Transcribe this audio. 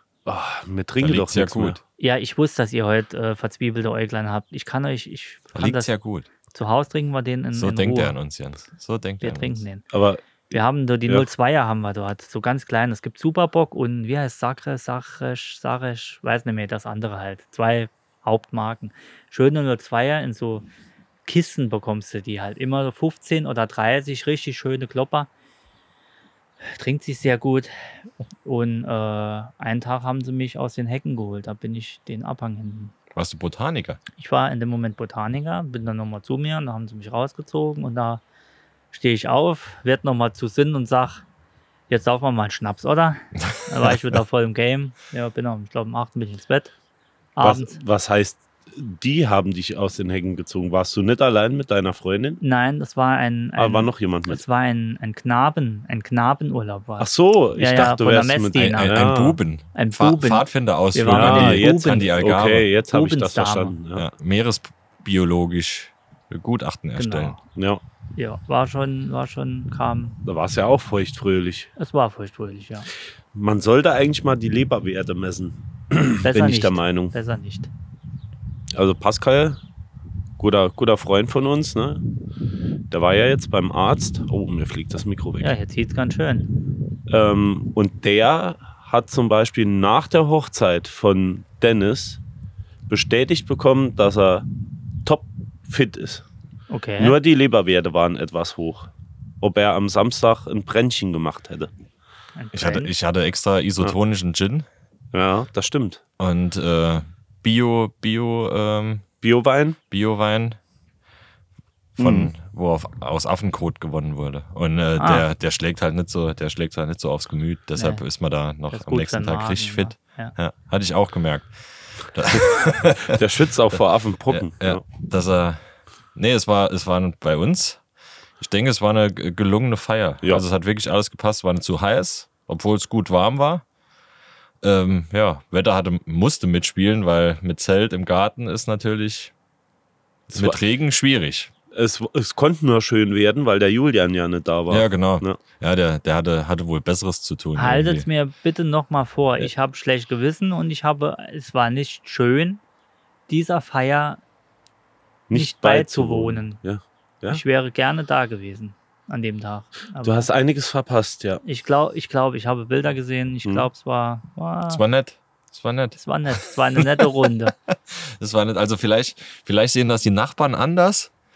Ah, mir da trinke doch liegt's ja nichts mehr. gut. Ja, ich wusste, dass ihr heute äh, verzwiebelte Äuglein habt. Ich kann euch, ich Da kann liegt's das ja gut. zu Hause trinken wir den in, So in denkt Ruhe. er an uns, Jens. So denkt er Wir an trinken uns. den. Aber Wir haben so die Ja. 02er haben wir dort, so ganz klein. Es gibt Superbock und wie heißt Sacre, Sachesch, Saresch, weiß nicht mehr, das andere halt. Zwei Hauptmarken. Schöne 02er in so Kissen bekommst du die halt. Immer so 15 oder 30, richtig schöne Klopper. Trinkt sich sehr gut. Und äh, einen Tag haben sie mich aus den Hecken geholt. Da bin ich den Abhang hinten Warst du Botaniker? ich war in dem Moment Botaniker, bin dann nochmal zu mir und da haben sie mich rausgezogen und da stehe ich auf, werd nochmal zu Sinn und sag, jetzt saufen wir mal einen Schnaps, oder? Da war ich wieder voll im Game. Ja, bin um, ich glaube, um 8 bin ich ins Bett. Abends. was, was heißt, die haben dich aus den Hecken gezogen? Warst du nicht allein mit deiner Freundin? Nein, das war ein, Aber ein war noch jemand mit? das war ein, ein Knaben, ein Knabenurlaub war. Ach es. so, ich Ja, ja, dachte, von du der wärst mit Messdiener. Ein, ein, Ja. ein Buben. Ein Fa- Buben. Fahrtfinderausflug Wir waren an Ah, die jetzt Buben. an die Algarve. Okay, jetzt habe ich das Rubensdame. verstanden. Ja. Ja, meeresbiologisch äh, Gutachten erstellen. Genau. ja, Ja, war schon, war schon, kam. da war es ja auch feuchtfröhlich. Es war furchtfröhlich, ja. Man sollte eigentlich mal die Leberwerte messen. Besser ich nicht. der Meinung. Besser nicht. Also Pascal, guter, guter Freund von uns, ne? Der war ja jetzt beim Arzt. Oh, mir fliegt das Mikro weg. Ja, jetzt sieht's ganz schön. Ähm, und der hat zum Beispiel nach der Hochzeit von Dennis bestätigt bekommen, dass er top fit ist. Okay. Nur die Leberwerte waren etwas hoch. Ob er am Samstag ein Brändchen gemacht hätte. Ein Ich hatte, Trend. ich hatte extra isotonischen Gin Ja, das stimmt. und äh, Bio, Bio, ähm, Biowein? Biowein von wo auf, aus Affenkot gewonnen wurde. Und äh, Mhm. Ah. der, der schlägt halt nicht so, der schlägt halt nicht so aufs Gemüt, deshalb Nee. ist man da noch Das ist am gut nächsten für den Tag Magen, richtig ja. fit. Ja. Ja, hatte ich auch gemerkt. Der schwitzt auch vor Affenpocken. Ja, dass er. Nee, es war, es war bei uns. Ich denke, es war eine g- gelungene Feier. Ja. Also es hat wirklich alles gepasst. War nicht zu heiß, obwohl es gut warm war. Ähm, ja, Wetter hatte, musste mitspielen, weil mit Zelt im Garten ist natürlich Es, war, mit Regen schwierig. es, es konnte nur schön werden, weil der Julian ja nicht da war. Ja, genau. Ja. Ja, der, der hatte, hatte wohl Besseres zu tun. Haltet's irgendwie. mir bitte nochmal vor. Ich habe schlecht gewissen und ich habe, es war nicht schön, dieser Feier. nicht beizuwohnen. Ja. Ja? Ich wäre gerne da gewesen an dem Tag. Aber Du hast einiges verpasst, ja. Hm. ich glaube, ich glaube, ich habe Bilder gesehen. Ich glaube, es war, war, Es war nett. Das war nett. Das war nett. Das war eine nette Runde. Das war nett. Also vielleicht, vielleicht sehen das die Nachbarn anders.